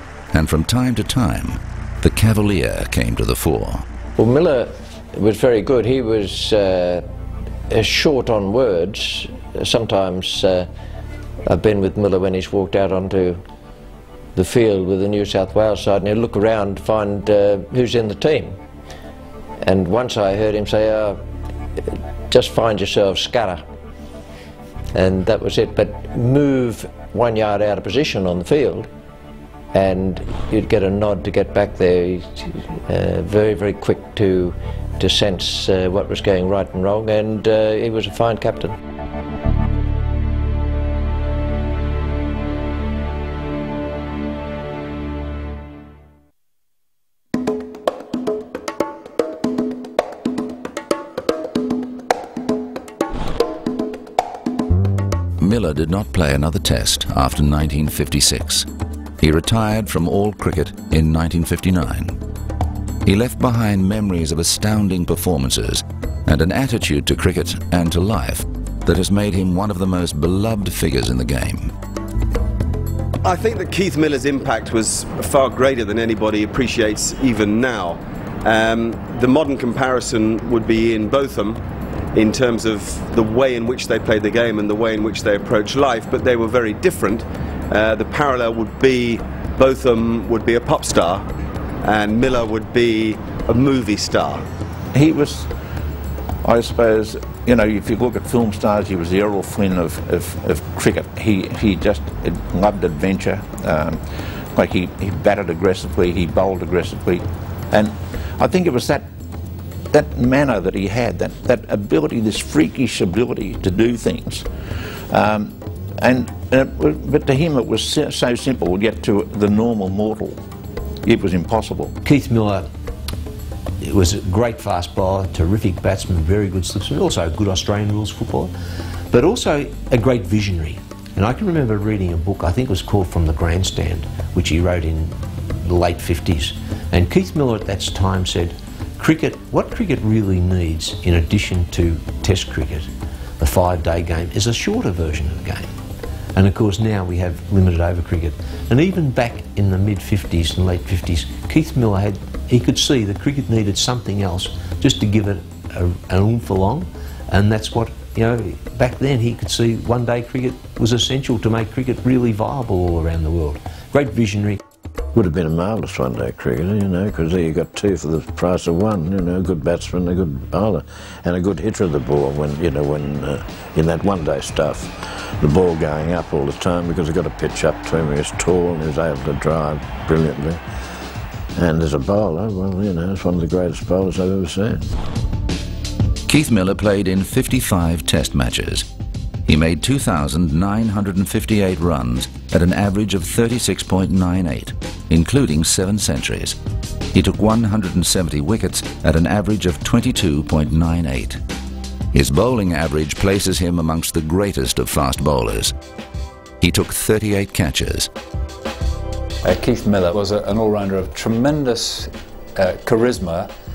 And from time to time, the cavalier came to the fore. Well, Miller was very good. He was uh, short on words, sometimes uh, I've been with Miller when he's walked out onto the field with the New South Wales side and he'll look around to find uh, who's in the team. And once I heard him say, oh, just find yourself scatter. And that was it. But move one yard out of position on the field and you'd get a nod to get back there. He's uh, very, very quick to, to sense uh, what was going right and wrong and uh, he was a fine captain. Not play another test after 1956. He retired from all cricket in 1959. He left behind memories of astounding performances and an attitude to cricket and to life that has made him one of the most beloved figures in the game. I think that Keith Miller's impact was far greater than anybody appreciates even now. Um, the modern comparison would be Ian Botham, in terms of the way in which they played the game and the way in which they approached life, but they were very different. Uh, the parallel would be Botham would be a pop star and Miller would be a movie star. He was, I suppose, you know, if you look at film stars, he was the Errol Flynn of, of, of cricket. He, he just loved adventure. Um, like he, he batted aggressively, he bowled aggressively. And I think it was that that manner that he had, that, that ability, this freakish ability to do things. Um, and Uh, but to him it was so simple, yet to the normal mortal, it was impossible. Keith Miller it was a great fast bowler, terrific batsman, very good slipsman, also a good Australian rules footballer, but also a great visionary. And I can remember reading a book, I think it was called From the Grandstand, which he wrote in the late 50s. And Keith Miller at that time said, cricket, what cricket really needs, in addition to Test cricket, the five-day game, is a shorter version of the game. And of course now we have limited over cricket. And even back in the mid 50s and late 50s, Keith Miller had, he could see that cricket needed something else just to give it a, an oomph along. And that's what, you know, back then he could see one day cricket was essential to make cricket really viable all around the world. Great visionary. Would have been a marvellous one-day cricketer, you know, because there you got two for the price of one, you know, a good batsman, a good bowler, and a good hitter of the ball when, you know, when uh, in that one-day stuff, the ball going up all the time because he got a pitch up to him, he was tall and he was able to drive brilliantly. And as a bowler, well, you know, it's one of the greatest bowlers I've ever seen. Keith Miller played in 55 test matches. He made 2,958 runs at an average of 36.98, including seven centuries. He took 170 wickets at an average of 22.98. His bowling average places him amongst the greatest of fast bowlers. He took 38 catches. Uh, Keith Miller was a, an all-rounder of tremendous uh, charisma,